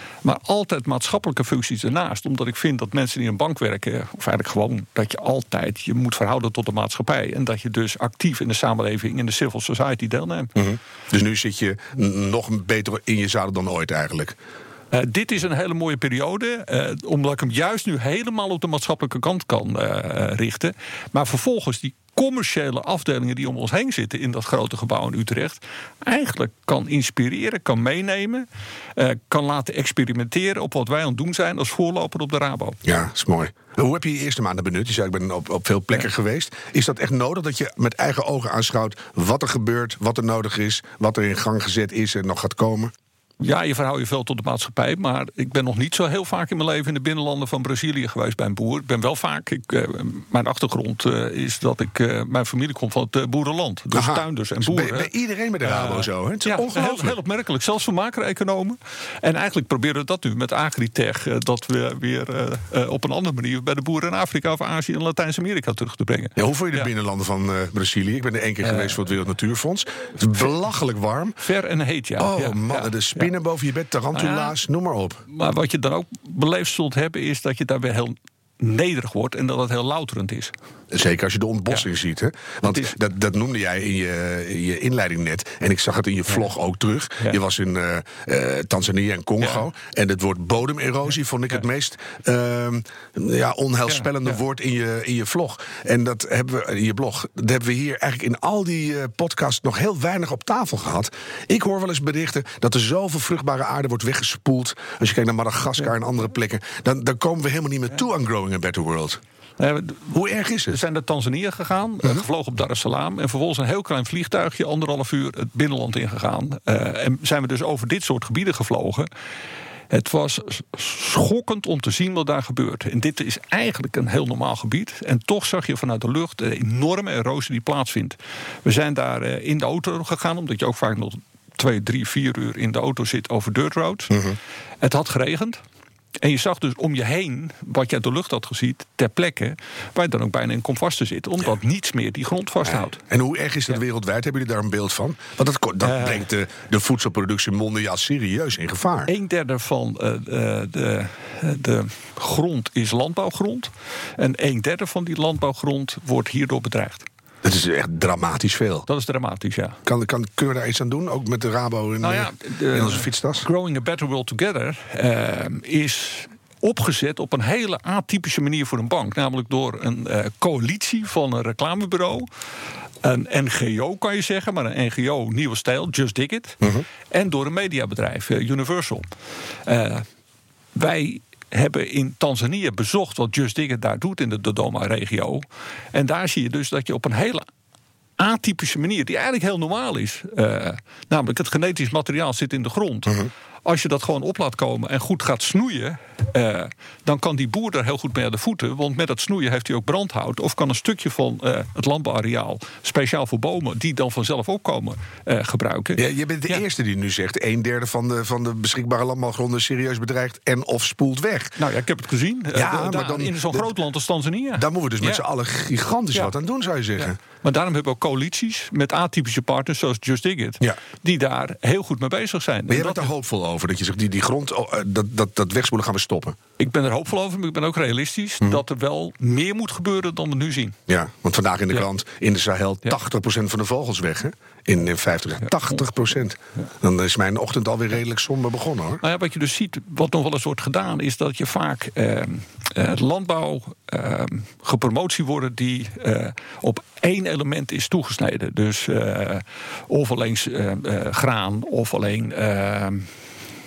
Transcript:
Maar altijd maatschappelijke functies ernaast. Omdat ik vind dat mensen die een bank werken... of eigenlijk gewoon dat je altijd je moet verhouden tot de maatschappij. En dat je dus actief in de samenleving, in de civil society deelneemt. Dus nu zit je nog beter in je zadel dan ooit eigenlijk. Uh, dit is een hele mooie periode, uh, omdat ik hem juist nu helemaal op de maatschappelijke kant kan uh, richten. Maar vervolgens die commerciële afdelingen die om ons heen zitten in dat grote gebouw in Utrecht, eigenlijk kan inspireren, kan meenemen, kan laten experimenteren op wat wij aan het doen zijn als voorloper op de Rabo. Ja, dat is mooi. Hoe heb je je eerste maanden benut? Je zei, ik ben op, op veel plekken geweest. Is dat echt nodig dat je met eigen ogen aanschouwt wat er gebeurt, wat er nodig is, wat er in gang gezet is en nog gaat komen? Ja, je verhoudt je veel tot de maatschappij. Maar ik ben nog niet zo heel vaak in mijn leven in de binnenlanden van Brazilië geweest bij een boer. Ik ben wel vaak. Ik, uh, mijn achtergrond uh, is dat ik. Uh, mijn familie komt van het boerenland. Dus Aha. tuinders en boeren. Bij, bij iedereen met de Rabo zo. Hè? Het is ja, heel, heel, opmerkelijk. Zelfs voor macro-economen. En eigenlijk proberen we dat nu met Agritech. dat we weer op een andere manier bij de boeren in Afrika of Azië en Latijns-Amerika terug te brengen. Ja, hoe vond je de binnenlanden van Brazilië? Ik ben er één keer geweest voor het Wereld Natuurfonds. Belachelijk warm. Ver en heet, ja. Oh man, de spinnen boven je bed, tarantula's, noem maar op. Maar wat je dan ook beleefd zult hebben, is dat je daar weer heel nederig wordt en dat het heel louterend is. Zeker als je de ontbossing ziet. Hè? Want is... dat, dat noemde jij in je, in je inleiding net. En ik zag het in je vlog ook terug. Je was in uh, uh, Tanzania en Congo. En het woord bodemerosie vond ik het meest uh, ja, onheilspellende woord in je, in je vlog. En dat hebben we in je blog. Dat hebben we hier eigenlijk in al die eh, podcasts nog heel weinig op tafel gehad. Ik hoor wel eens berichten dat er zoveel vruchtbare aarde wordt weggespoeld. Als je kijkt naar Madagaskar en andere plekken. Dan, dan komen we helemaal niet meer toe aan Growing a Better World. Hoe erg is het? We zijn naar Tanzania gegaan, uh gevlogen op Dar es Salaam. En vervolgens een heel klein vliegtuigje, anderhalf uur het binnenland ingegaan. Uh, en zijn we dus over dit soort gebieden gevlogen. Het was schokkend om te zien wat daar gebeurt. En dit is eigenlijk een heel normaal gebied. En toch zag je vanuit de lucht de enorme erosie die plaatsvindt. We zijn daar eh, in de auto gegaan, omdat je ook vaak nog twee, drie, vier uur in de auto zit over dirt roads. Mhm. Het had geregend. En je zag dus om je heen, wat je uit de lucht had gezien, ter plekke, waar je dan ook bijna in komvast te zitten, omdat niets meer die grond vasthoudt. En hoe erg is dat wereldwijd? Hebben jullie daar een beeld van? Want dat, dat uh, brengt de, de voedselproductie mondiaal serieus in gevaar. Een derde van uh, de, de grond is landbouwgrond. En een derde van die landbouwgrond wordt hierdoor bedreigd. Dat is echt dramatisch veel. Dat is dramatisch, ja. Kan, kan, kunnen we daar iets aan doen? Ook met de Rabo in, nou ja, de, in onze fietstas? Growing a Better World Together uh, is opgezet op een hele atypische manier voor een bank. Namelijk door een uh, coalitie van een reclamebureau. Een NGO kan je zeggen, maar een NGO nieuwe stijl, Just Dig It. Uh mhm. -huh. En door een mediabedrijf, uh, Universal. wij hebben in Tanzania bezocht wat Just Digger daar doet in de Dodoma-regio. En daar zie je dus dat je op een hele atypische manier, die eigenlijk heel normaal is, uh, namelijk het genetisch materiaal zit in de grond. Uh als je dat gewoon op laat komen en goed gaat snoeien, uh, dan kan die boer er heel goed mee aan de voeten. Want met dat snoeien heeft hij ook brandhout. Of kan een stukje van uh, het landbouwareaal, speciaal voor bomen, die dan vanzelf opkomen, uh, gebruiken. Ja, je bent de ja. eerste die nu zegt: een derde van de, van de beschikbare landbouwgronden serieus bedreigd en of spoelt weg. Nou ja, ik heb het gezien. Ja, maar dan, in zo'n groot land als Tanzania. Daar moeten we dus met z'n allen gigantisch wat aan doen, zou je zeggen. Maar daarom hebben we ook coalities met atypische partners zoals Just Dig It, die daar heel goed mee bezig zijn. Maar jij bent er hoopvol over dat je zegt, die, die grond, oh, dat, dat, dat wegspoelen gaan we stoppen? Ik ben er hoopvol over, maar ik ben ook realistisch mm. dat er wel meer moet gebeuren dan we nu zien. Ja, want vandaag in de krant, in de Sahel, 80% van de vogels weg. Hè? In, in 50 jaar. 80 procent. Dan is mijn ochtend alweer redelijk somber begonnen hoor. Nou ja, wat je dus ziet, wat nog wel eens wordt gedaan, is dat je vaak eh, landbouw uh, gepromotie worden die uh, op één element is toegesneden. Dus uh, of alleen graan of alleen